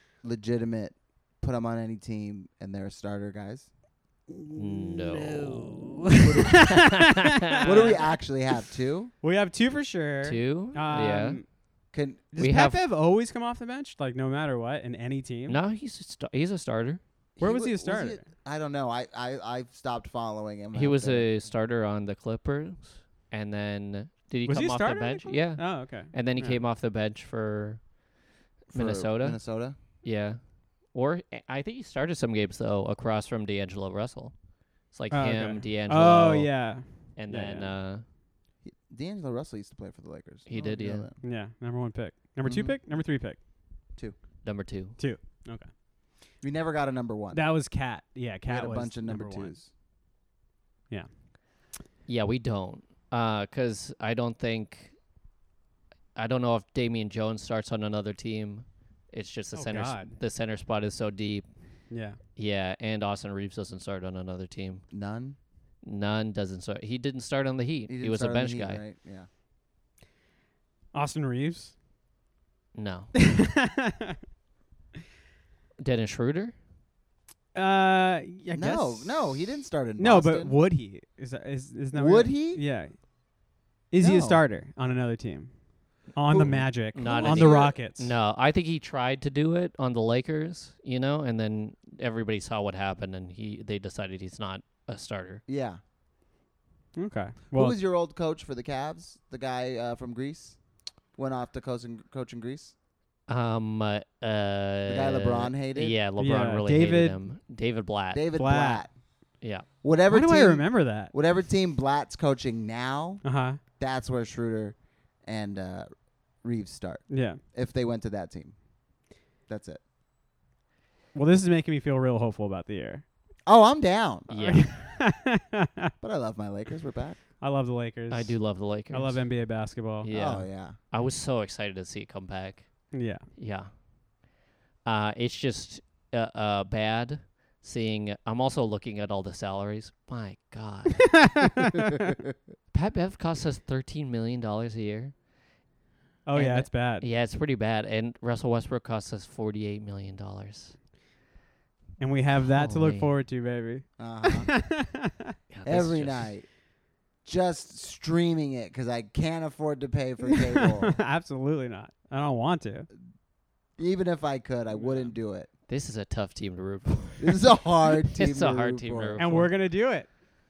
legitimate, put them on any team, and they're a starter, guys? No. What do we actually have? Two? We have two for sure. Two? Um, yeah. Can Does We Pat have- Bev always come off the bench, like no matter what, in any team? No, he's a sta- he's a starter. Where he was wa- he a I starter? I don't know. I I I stopped following him. He was after. a starter on the Clippers, and then did he was come he a off the starter? on bench? Clippers? Yeah, Oh, okay. and then he yeah. came off the bench for For Minnesota? Minnesota. yeah, or I- I think he started some games though across from D'Angelo Russell. It's like Oh, him, okay. D'Angelo. Oh yeah, and Yeah, then yeah. Uh, He- D'Angelo Russell used to play for the Lakers. He I didn't did, know yeah. that. yeah. Number one pick. Number two Mhm. Mm-hmm. pick. Number three pick. number two. We never got a number one. That was Cat. Yeah, we had Cat a was bunch of number, one. twos. Yeah, we don't. Because I don't think. I don't know if Damian Jones starts on another team. It's just the Oh, center. s- God. The center spot is so deep. Yeah. Yeah, and Austin Reeves doesn't start on another team. None. None doesn't start. He didn't start on the Heat. He, didn't was a start on the bench Heat, guy. Right? Yeah. Austin Reeves. No. uh, Dennis Schroeder. I no, guess. no, he didn't start in. No, but Boston. would he? Is that is is that Would right? he? Yeah. Is he a No. starter on another team? On the Who- Magic, Not on any- the Rockets. No, I think he tried to do it on the Lakers, you know, and then everybody saw what happened, and he they decided he's not a starter. Yeah. Okay. Well, Who was your old coach for the Cavs? The guy uh, from Greece went off to coach in, coach in Greece. Um, uh, the guy LeBron hated? Uh, Yeah, LeBron Yeah, really hated David- him. David Blatt. David Blatt. Blatt. Yeah, Whatever why do team, I remember that? whatever team Blatt's coaching now, Uh huh. that's where Schroeder and uh, Reeves start. Yeah. If they went to that team, that's it. Well, this is making me feel real hopeful about the year. Oh, I'm down. yeah. But I love my Lakers. We're back. I love the Lakers. I do love the Lakers. I love NBA basketball. Yeah, Oh yeah. I was so excited to see it come back. Yeah. Yeah, uh, it's just uh, uh bad seeing. I'm also looking at all the salaries. My God, Oh, Pat Bev costs us 13 million dollars a year. Oh And yeah, the- it's bad. Yeah, it's pretty bad. And Russell Westbrook costs us 48 million dollars. And we have that to look Holy. forward to, baby. Uh-huh. Yeah, this is Every just- night, just streaming it because I can't afford to pay for cable. Absolutely not. I don't want to. Even if I could, I wouldn't do it. This is a tough team to root for. This is a hard team. It's a to hard root team for. to root And we're gonna do it.